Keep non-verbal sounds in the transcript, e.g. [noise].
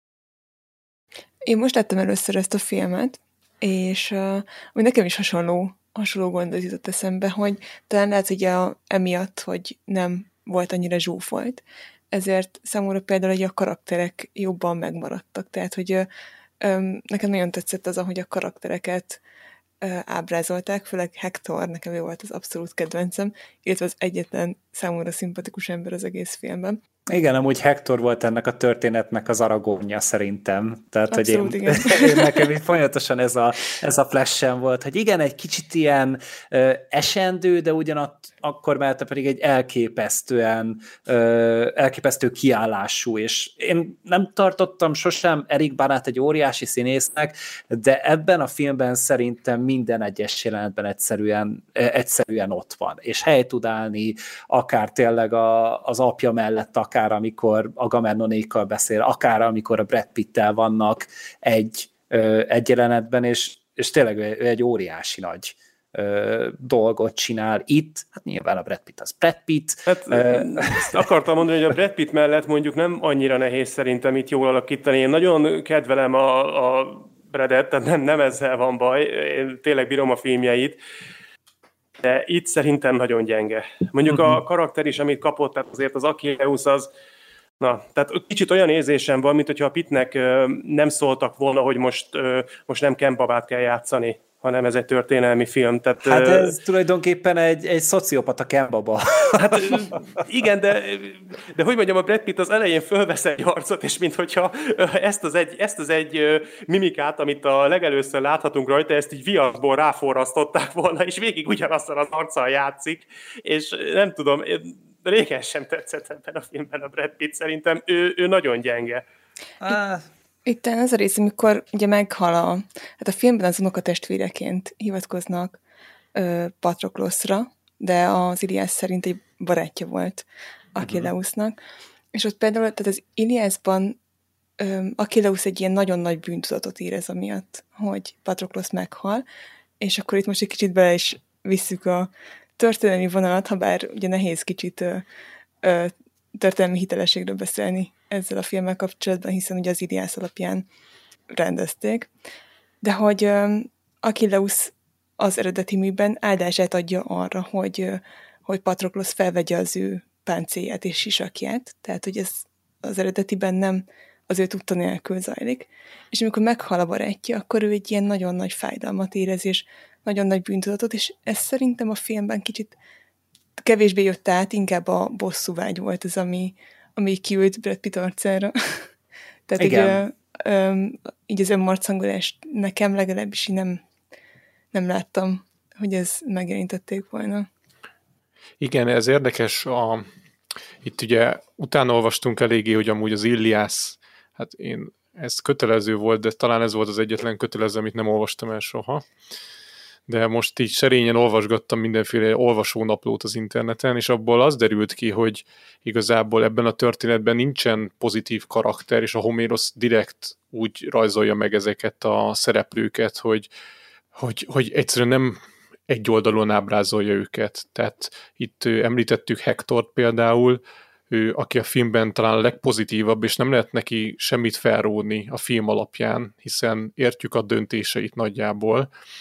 Én most láttam először ezt a filmet, és ami nekem is hasonló, hasonló gondot jutott eszembe, hogy talán lehet, hogy a, emiatt, hogy nem volt annyira zsúfolt, ezért számomra például hogy a karakterek jobban megmaradtak. Tehát, hogy um, nekem nagyon tetszett az, ahogy a karaktereket ábrázolták, főleg Hector, nekem ő volt az abszolút kedvencem, illetve az egyetlen számomra szimpatikus ember az egész filmben. Igen, amúgy Hector volt ennek a történetnek az aragónja szerintem. Tehát, Abszolút, hogy én, igen. [laughs] én nekem így folyamatosan ez a, ez a flash volt, hogy igen, egy kicsit ilyen ö, esendő, de ugyanatt akkor mellette pedig egy elképesztően ö, elképesztő kiállású, és én nem tartottam sosem Erik Barát egy óriási színésznek, de ebben a filmben szerintem minden egyes jelenetben egyszerűen, egyszerűen ott van, és hely tud állni, akár tényleg a, az apja mellett, akár amikor a Gamernonékkal beszél, akár amikor a Brad Pitt-tel vannak egy, egy jelenetben, és, és tényleg egy óriási nagy dolgot csinál itt, hát nyilván a Brad Pitt az Brad Pitt. Hát, uh, akartam mondani, hogy a Brad Pitt mellett mondjuk nem annyira nehéz szerintem itt jól alakítani. Én nagyon kedvelem a, a Bradet, tehát nem, nem ezzel van baj, én tényleg bírom a filmjeit, de itt szerintem nagyon gyenge. Mondjuk uh-huh. a mhm. karakter is, amit kapott, tehát azért az Achilleus az, na, tehát kicsit olyan érzésem van, mint hogyha a Pitnek nem szóltak volna, hogy most, most nem Kempavát kell játszani hanem ez egy történelmi film. Tehát, hát ez uh, tulajdonképpen egy, egy szociopata kembaba. [laughs] Hát igen, de, de hogy mondjam, a Brad Pitt az elején fölvesz egy arcot, és mintha ezt az egy, ezt az egy mimikát, amit a legelőször láthatunk rajta, ezt így viaszból ráforrasztották volna, és végig ugyanazzal az arccal játszik, és nem tudom, régen sem tetszett ebben a filmben a Brad Pitt, szerintem ő, ő nagyon gyenge. Ah. Itt az a rész, amikor ugye meghal a, hát a filmben az unokatestvéreként hivatkoznak Patrokloszra, de az Iliász szerint egy barátja volt Achilleusnak. És ott például, tehát az Iliászban Achilleus egy ilyen nagyon nagy bűntudatot érez amiatt, hogy Patroklosz meghal, és akkor itt most egy kicsit bele is visszük a történelmi vonalat, ha bár ugye nehéz kicsit ö, ö, történelmi hitelességről beszélni ezzel a filmmel kapcsolatban, hiszen ugye az Iliász alapján rendezték. De hogy Achilleus az eredeti műben áldását adja arra, hogy, hogy Patroklosz felvegye az ő páncélját és sisakját, tehát hogy ez az eredetiben nem az ő tudta nélkül zajlik. És amikor meghal a barátja, akkor ő egy ilyen nagyon nagy fájdalmat érez, és nagyon nagy bűntudatot, és ez szerintem a filmben kicsit kevésbé jött át, inkább a bosszúvágy volt az, ami, ami kiült Brad Pitt arcára. [laughs] Tehát Igen. Így, ö, így az önmarcangolást nekem legalábbis így nem, nem láttam, hogy ez megjelentették volna. Igen, ez érdekes. A, itt ugye utána olvastunk eléggé, hogy amúgy az Illiász, hát én ez kötelező volt, de talán ez volt az egyetlen kötelező, amit nem olvastam el soha. De most így serényen olvasgattam mindenféle olvasónaplót az interneten, és abból az derült ki, hogy igazából ebben a történetben nincsen pozitív karakter, és a Homérosz direkt úgy rajzolja meg ezeket a szereplőket, hogy, hogy, hogy egyszerűen nem egy oldalon ábrázolja őket. Tehát itt említettük Hektort például, ő, aki a filmben talán a legpozitívabb, és nem lehet neki semmit felróni a film alapján, hiszen értjük a döntéseit nagyjából,